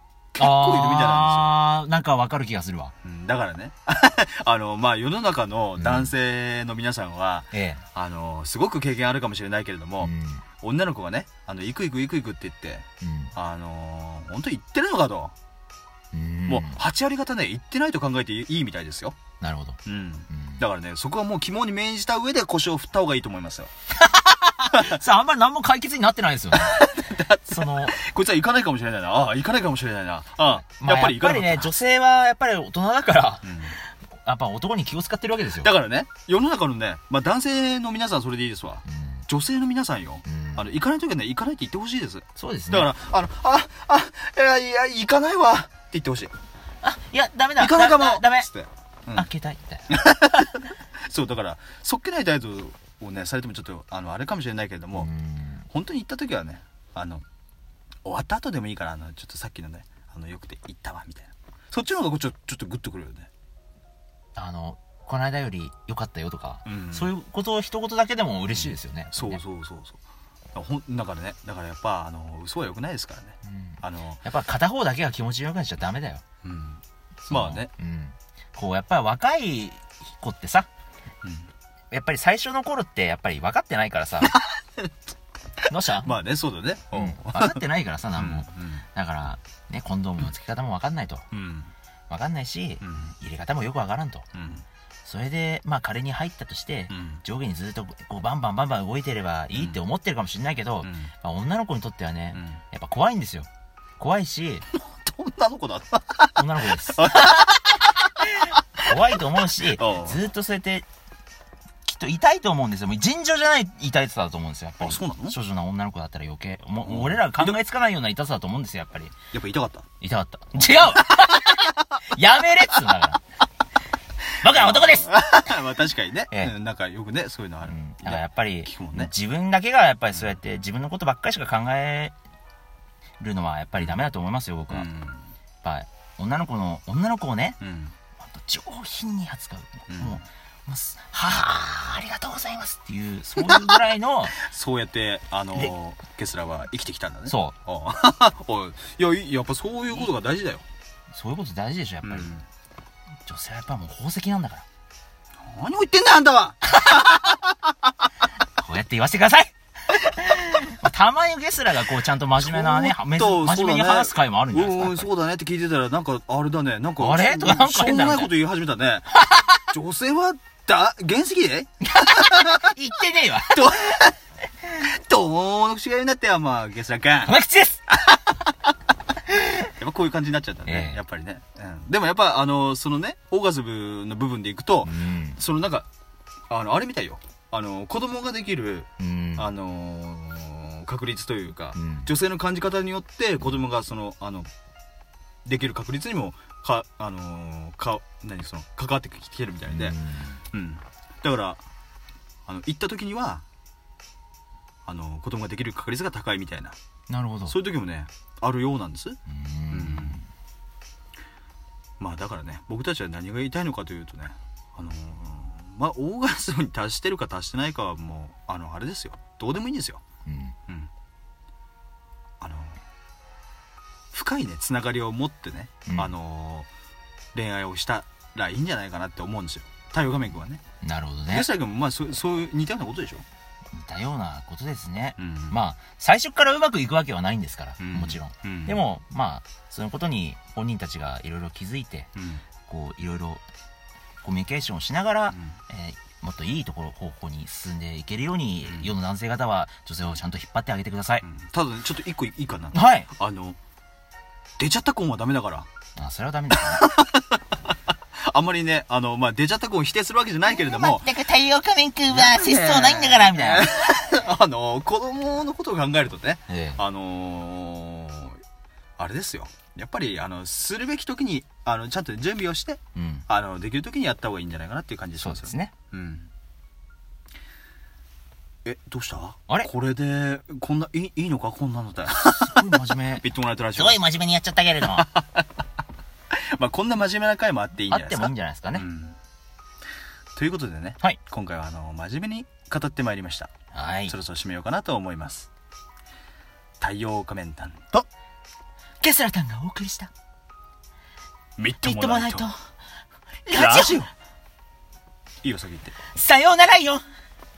結構いるみたいなんですよ。あーなんかわかる気がするわうん、だからね、 あの、まあ、世の中の男性の皆さんは、えあの、すごく経験あるかもしれないけれどえも、女の子がね、あの、行く行く行く行くって言って、あのー、本当に行ってるのかと。うんもう、8割方ね、行ってないと考えていいみたいですよ。なるほど、うん。うんだからね、そこはもう肝に銘じた上で腰を振った方がいいと思いますよ。さああんまり何も解決になってない ですよねそのこいつは行かないかもしれないな。ああ、行かないかもしれないな。ああ、まあやっぱり行かなかねった女性はやっぱり大人だからな。うんやっぱ男に気を使ってるわけですよだからね、世の中のね、まあ男性の皆さんそれでいいですわ。女性の皆さんよ。うんうんあの、行かないときはね、行かないって言ってほしいです。そうですねだから、あの、あ、あ、いや、いや、行かないわって言ってほしい。あいやダメだ行かないかもだだダメつって。うんあ携帯みたいなそうだからそっけない態度をねされてもちょっとあのあれかもしれないけれども、うん本当に行った時はねあの終わった後でもいいからあのちょっとさっきのねあのよくて行ったわみたいなそっちの方がちょちょっとグッとくるよねあのこの間より良かったよとか、うんそういうことを一言だけでも嬉しいですよね、そうねそうそうそうほんだからねだからやっぱあの嘘は良くないですからねうんあの、やっぱ片方だけが気持ちよくなっちゃダメだようん、そのまあね、うん、こうやっぱり若い子ってさうん、やっぱり最初の頃ってやっぱり分かってないか らさどうした、まあねそうだねううんん分かってないからさう何も、んだからねコンドームの付け方も分かんないとうんうん分かんないし、うん入れ方もよく分からんとうんそれでまあ仮に入ったとして、うん上下にずっとこうバンバンバンバン動いてればいいって思ってるかもしれないけど、うんまあ、女の子にとってはね、うんやっぱ怖いんですよ怖いし女の子だった女の子です 怖いと思うしおうずっとそうやってきっと痛いと思うんですよもう尋常じゃない痛さだと思うんですよやっぱりあそうなの少女な女の子だったら余計もうんう俺らが考えつかないような痛さだと思うんですよやっぱりやっぱ痛 かった痛かった違うやめれっつうんだから僕は男です、まあ確かにね、ええうんなんかよくねそういうのあうる、ん、だからやっぱり、聞くもんね自分だけがやっぱりそうやって自分のことばっかりしか考えるのはやっぱりダメだと思いますよ僕は、やっぱり女の子の女の子をね、うんうん本当上品に扱う、うんもうもうすはあありがとうございますっていうそういうぐら いのそうやってあのーケスラーは生きてきたんだねそう おいいやいやっぱそういうことが大事だよ、そういうこと大事でしょやっうぱり、ん、女性はやっぱもう宝石なんだから何を言ってんだあんたはこうやって言わせてください まあたまにゲスラがこうちゃんと真面目なねちょっとめずそうだね真面目に話す回もあるんじゃないうんですかやっぱそりうだねって聞いてたらなんかあれだねなんかあれとかなんかしょう変もだねないこと言い始めた ね女性はだ原石 で言ってね えわどうの口が言うなってはまあゲスラーか鼻口ですやっぱこういう感じになっちゃったね、ええやっぱりね、うん、でもやっぱあのそのねオーガズムの部分でいくと、うんそのなんかあのあれみたいよあの子供ができる、うんあのー確率というか、うん女性の感じ方によって子供がそのあのできる確率にもかあのーか何その関わってきてるみたいで、うんだからあの行った時にはあの子供ができる確率が高いみたいななるほどそういう時もねあるようなんですうんまあだからね僕たちは何が言いたいのかというとねあのーまあオーガズムに達してるか達してないかはもうあのあれですよどうでもいいんですよ、うんうん、あの深いねつながりを持ってね、うんあのー恋愛をしたらいいんじゃないかなって思うんですよ太陽仮面君はねなるほどね吉田君もまあそうそういう似たようなことでしょ、似たようなことですね、うんまあ最初からうまくいくわけはないんですから、うんもちろん、うんでもまあそのことに本人たちがいろいろ気づいてうんこういろいろコミュニケーションをしながら、うんえーもっといいところ方向に進んでいけるように、うん世の男性方は女性をちゃんと引っ張ってあげてください、うんただねちょっと一個いいかなはいあの出ちゃった婚はダメだからあそれはダメ だねあんまりねあの、まあ、出ちゃった婚を否定するわけじゃないけれ ども全く太陽仮面くんは節操ないんだからみたいな、あの子供のことを考えるとね ええあのーあれですよやっぱりあのするべき時にあのちゃんと準備をしてうんあのできる時にやった方がいいんじゃないかなっていう感じしそまうですよすねうんえどうしたあれこれでこんないいいいのかこんなのって すごい真面 目ビットモナイトラジすオごい真面目にやっちゃったけれどもあまあこんな真面目な回もあっていいんじゃないっでてすもいかいんじゃないですかね、うんということでねはい今回はあの真面目に語ってまいりましたはいそろそろ締めようかなと思います太陽仮面団ゲスラタンがお送りしたミッビットもないとララジジオオいいよ先言ってさようならよ